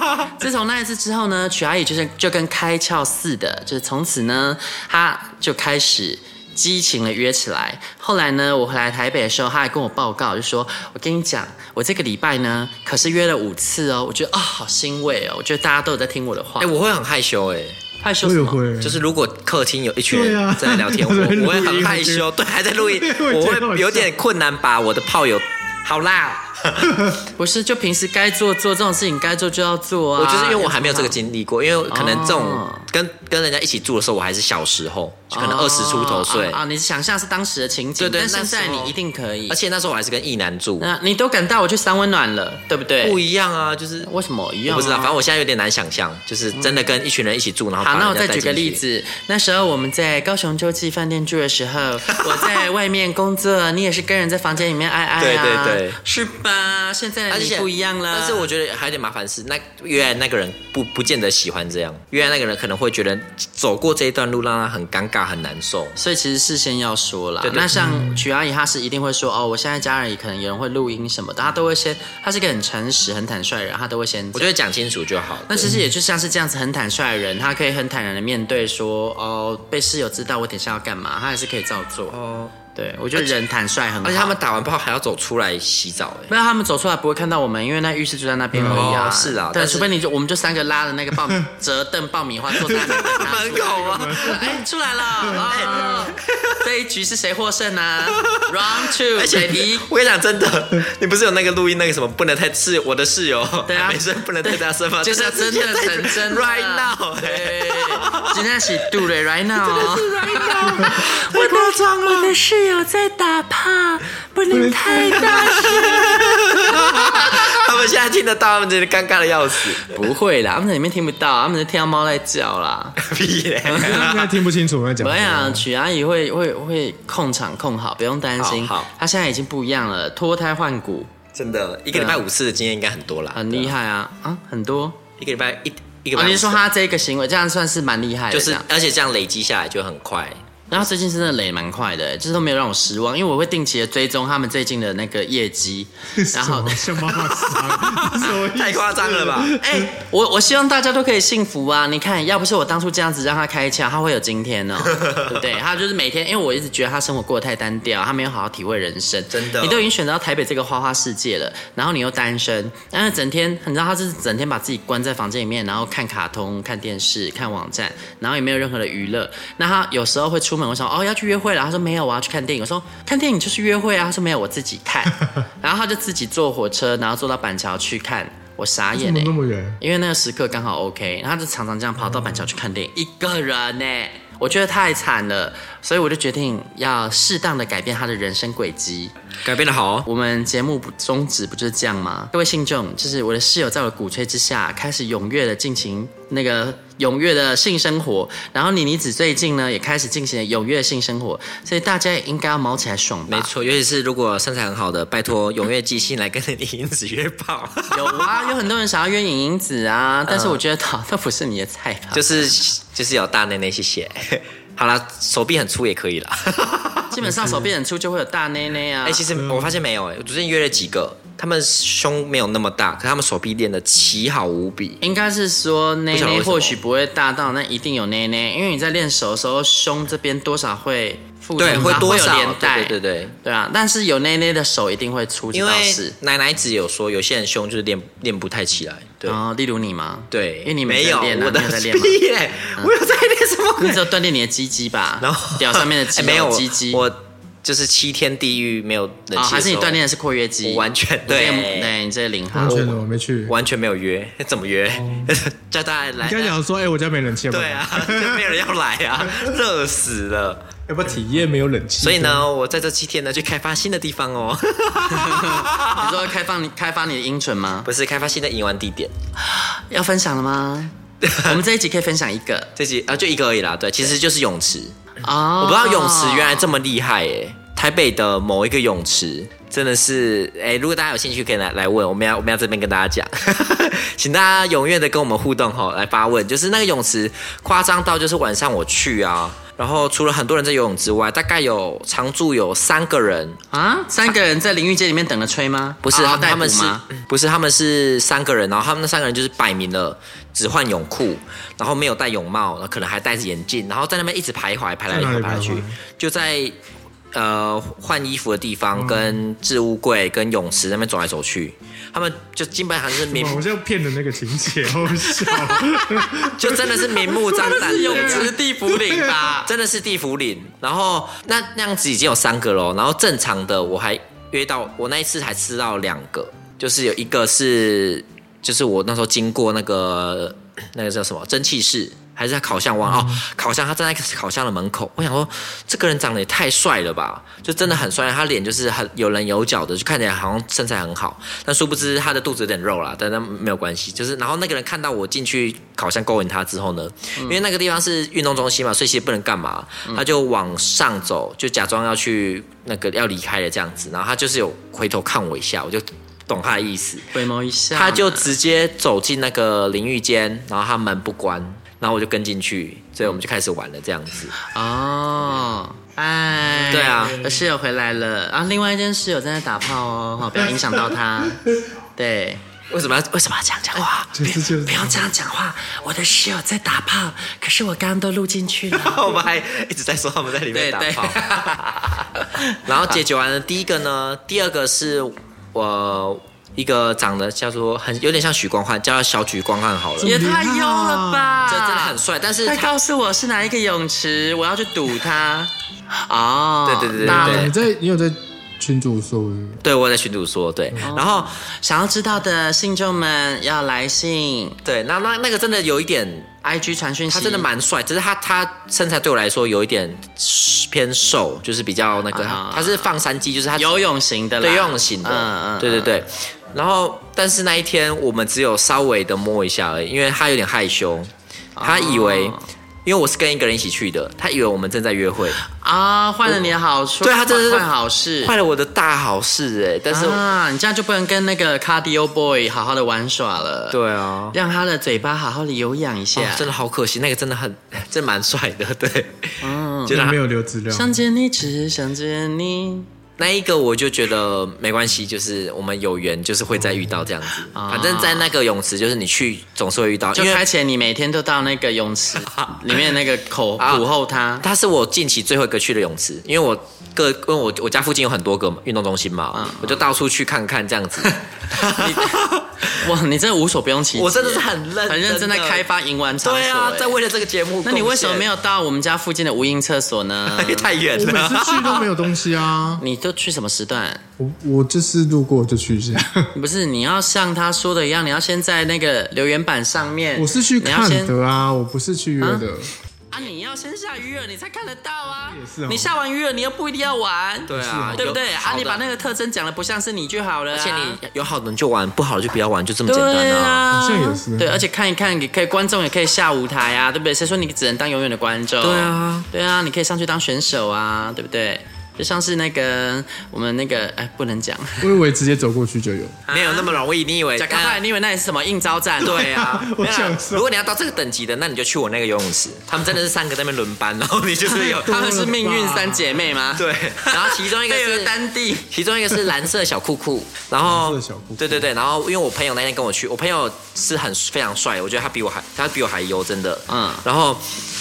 自从那一次之后呢，曲阿姨就是就跟开窍似的，就是从此呢，她就开始。激情的约起来，后来呢，我回来台北的时候，她还跟我报告，就说：“我跟你讲，我这个礼拜呢，可是约了五次哦。”我觉得啊、好欣慰哦，我觉得大家都有在听我的话哎，。我会很害羞哎，害羞我什也么？会，就是如果客厅有一群嗯对人啊在聊 天，我有人录音我会很 害羞，对，还在录音，我我觉得好会有点困难把我的炮友，好啦，不是，就平时该做做这种事情，该做就要做啊。我就是因为我还没有这个要经历过，因为可能这种哦跟跟人家一起住的时候，我还是小时候，就干可嘛能二十出头岁啊，啊啊你想象是当时的情景，对对但现那在时候你一定可以。而且那时候我还是跟异男住，那你都敢带我去三温暖了，对不对？不一样啊，就是为什么一我样、啊？不知道，反正我现在有点难想象，就是真的跟一群人一起住，然后把好，那我人再家带举个进去例，子。那时候我们在高雄洲际饭店住的时 候，我在外面工作，你也是跟人在房间里面爱爱啊，对对对是吧？现在的而你且不一样了。但是我觉得还有点麻烦是，那原来那个人不不见得喜欢这样，原来那个人可能会觉得走过这一段路让他很尴尬很难受。所以其实事先要说啦，对对那像曲阿姨，她是一定会说哦，我现在家里可能有人会录音什么的，她都会先，她是一个很诚实、很坦率的人，她都会先讲。我觉得讲清楚就好。那其实也就像是这样子很坦率的人，他可以很坦然的面对说，哦，被室友知道我等一下要干嘛，他还是可以照做。哦，对，我觉得人坦率很好，而且他们打完炮还要走出来洗澡、欸，没有他们走出来不会看到我们，因为那浴室就在那边而已啊。哦是啊对，但是除非你就我们就三个拉着那个 爆米折凳爆米花坐在 那边等他出来门口啊， 哎，出来了啊！哦这一局是谁获胜呢？Round two，而谁且赢？ 我跟你讲，真的，你不是有那个录音那个什么不能太是我的室友，哎对啊没事不能太大声 吗？就是要真的成真的 right now，哎、对，今天是 do 的 right now，太夸张了。的室友在打炮，不能太大声。他们现在听得到，他们真的尴尬的要 死，不会啦，他们在里面听不到，他们是听到猫在叫啦。屁 嘞！应该听不清楚我在讲我什跟你么。啊讲，曲阿姨会会会控场控好，不用担心。好好她现在已经不一样了，脱胎换骨，真的，一个礼拜五次的经验应该很多啦，很厉害啊啊，很多。一个礼拜一一个哦，礼拜五次。你是说她这个行为，这样算是蛮厉害的，就这是样，而且这样累积下来就很快。然后最近真的累蛮快的，就是都没有让我失望，因为我会定期的追踪他们最近的那个业 绩，然后 什么像妈妈杀，什么意思太夸张了吧？哎、我我希望大家都可以幸福啊！你看，要不是我当初这样子让他开窍，他会有今 天哦，对不对？他就是每天，因为我一直觉得他生活过得太单调，他没有好好体会人生。真的你都已经选到台北这个花花世界了，然后你又单身，但是整天，你知道他就是整天把自己关在房间里面，然后看卡通、看电视、看网站，然后也没有任何的娱乐。那他有时候会出门，我想哦要去约会了，他说没有，我要去看电影。我说看电影就是约会啊，他说没有，我自己 看。然后他就自己坐火车，然后坐到板桥去看。我傻怎眼么哎、那么远？因为那个时刻刚好 OK，然后他就常常这样跑到板桥去看电影，一个人呢、我觉得太惨了，所以我就决定要适当的改变他的人生轨迹。 改变的好哦，我们节目不宗旨不就是这样吗？各位信众，就是我的室友在我的鼓吹之下，开始踊跃的进行那个踊跃的性生活，然后妮妮子最近呢也开始进行了踊跃性生活，所以大家也应该要毛起来爽吧？没错，尤其是如果身材很好的，拜托踊跃寄信来跟李英子约炮，有啊，有很多人想要约影影子啊，但是我觉得 好那不是你的菜吧？嗯就是就是有大内内，谢谢。 好啦，手臂很粗也可以啦。 基本嗯上手臂很粗就会有大内内啊。哎、其实我发现没有、哎，我最近约了几个，他们胸没有那么大，可他们手臂练得奇好无比。应该是说内不晓得为内什么或许不会大到，那一定有内内，因为你在练手的时候，胸这边多少会附对，着嘛会多少？有连带，对对对对啊。但是有内内的手一定会粗，对，这因为倒是。奶奶子有说，有些人胸就是练练不太起来。对、然后，啊例如你吗？对，因为你没没有练啊，我的你有在 练吗？屁嘞，我有在练什么鬼你只有锻炼你的鸡鸡吧，然后屌上面的肌 肉、哎没有鸡鸡。我我就是七天地狱没有人气的哦，还是你时候锻炼的是括约肌？我完全你这个对对你这个零号完。全的我啊没去。完全没有约，怎么约？ 叫大家来哦啊你。刚讲说，哎，我家没冷气。对，啊，就没有人要来啊，热死了。要不要体验没有冷气？所以，呢，我在这七天呢，去开发新的地方哦， 你说开放你开发你的阴唇吗？不是开发新的营玩地点。要分享了 吗？我们这一集可以分享一个这集啊，就一个而已啦。对，其实就是泳池。啊，我不知道泳池原来这么厉害耶！台北的某一个泳池真的是，哎、如果大家有兴趣可以来来问，我们要我们要这边跟大家讲， 请大家踊跃的跟我们互动哈，来发问。就是那个泳池夸张到，就是晚上我去啊，然后除了很多人在游泳之外，大概有常住有三个人，啊，三个人在淋浴间里面等着吹吗？不是、嗷嗷待他们哺是啊吗？不是他们是三个人，然后他们那三个人就是摆明了只换泳裤，然后没有戴泳帽，然后可能还戴着眼镜，然后在那边一直徘徊，徘来在哪徘里来去徘徊，就在呃换衣服的地方、跟置物柜、跟泳池那边走来走去，他们就基本上是明哇，我像骗的那个情节，好 笑。就真的是明目张胆是泳 池地府岭吧？真的是地府岭。然后那那样子已经有三个喽，然后正常的我还约到，我那一次还吃到两个，就是有一个是，就是我那时候经过那个 那个叫什么蒸汽室。还是在烤箱忘了哦，嗯烤箱他站在烤箱的门口，我想说这个人长得也太帅了吧，就真的很帅，他脸就是很有棱有角的，就看起来好像身材很好，但殊不知他的肚子有点肉啦，但那没有关系，就是然后那个人看到我进去烤箱勾引他之后呢，因为那个地方是运动中心嘛，所以其实不能干嘛，他就往上走，就假装要去那个要离开了这样子，然后他就是有回头看我一下，我就懂他的意思，回眸一笑，他就直接走进那个淋浴间，然后他门不关，然后我就跟进去，所以我们就开始玩了这样子。哦。哎，对啊我室友回来了，然后另外一间室友在那打炮哦，哈，不要影响到 他。对，为什么要为什么要这样讲话？就是就是不要这样讲话，我的室友在打 炮，可是我刚刚都录进去了。我们还一直在说他们在里面对打对炮， 然后解决完了第一个呢，第二个是我呃一个长得叫做很有点像许光汉，叫他小许光汉好了。 也太优了吧！这真的很帅，但是他他告诉我是哪一个泳池，我要去赌他。哦，对对对对那对你在你有在群主说是不是对我有在群主说对，哦然后想要知道的信众们要来信对，那那那个真的有一点，IG 传讯息。他真的蛮帅，只是他他身材对我来说有一点偏瘦，就是比较那个，啊他是放山鸡，就是他游泳型的啦，嗯对游泳型的，对对对。然后，但是那一天我们只有稍微的摸一下而已，因为他有点害羞，哦他以为，因为我是跟一个人一起去的，他以为我们正在约会，啊，坏了你的好处，对他真的是坏好事，坏了我的大好事哎、但是、啊，你这样就不能跟那个 Cardio Boy 好好的玩耍了，，对啊。让他的嘴巴好好的有氧一下哦。，真的好可惜，那个真的很， 真蛮帅的，对，嗯，就你他没有留资料，想见你，只想见你。那一个我就觉得没关系，就是我们有缘，就是会再遇到这样子。反正，在那个泳池，就是你去总是会遇到，啊就因开为前你每天都到那个泳 池里面那个口啊补后 他，它是我近期最后一个去的泳池，因为我各因为我我家附近有很多个运动中心嘛，我就到处去看看这样 子。啊哇，你真的无所不用其极，我真的是很认真的很认真在开发淫玩场所。对啊，欸在为了这个节目贡那献，？你为什么没有到我们家附近的无印厕所呢，哎因为 太远我每了。 次去都没有东西啊你都去什么时段？ 我我就是路过就去一 下，不是，你要像他说的一样，你要先在那个留言板上面。我是去看你要先的啊，我不是去约的。啊，你要先下鱼饵，你才看得到啊。也是哦你下完鱼饵，你又不一定要玩。对啊对不对？有啊好，的你把那个特征讲的不像是你就好了、啊。而且你有好的就玩，不好的就不要玩，就这么简单对啊。啊，好像也是哦对，而且看一看，也可以观众也可以下舞台啊，对不对？谁说你只能当永远的观众？对啊，对啊，你可以上去当选手啊，对不对？就像是那个我们那个哎，不能 讲。啊我以为直接走过去就有，没有那么容易，你以为？啊贾卡派，你以为那里是什么应招战？对啊， 我没有啦想说如果你要到这个等级的，那你就去我那个游泳池，他们真的是三个在那边轮班，然后你就是 有她们是命运三姐妹吗？对，啊然后其中 一个贝尔是丹蒂。其中一个是蓝色小裤 裤，然后蓝色小裤裤对对对，然后因为我朋友那天跟我去，我朋友是很非常帅，我觉得他比我还他比我还优，真的，嗯嗯，然后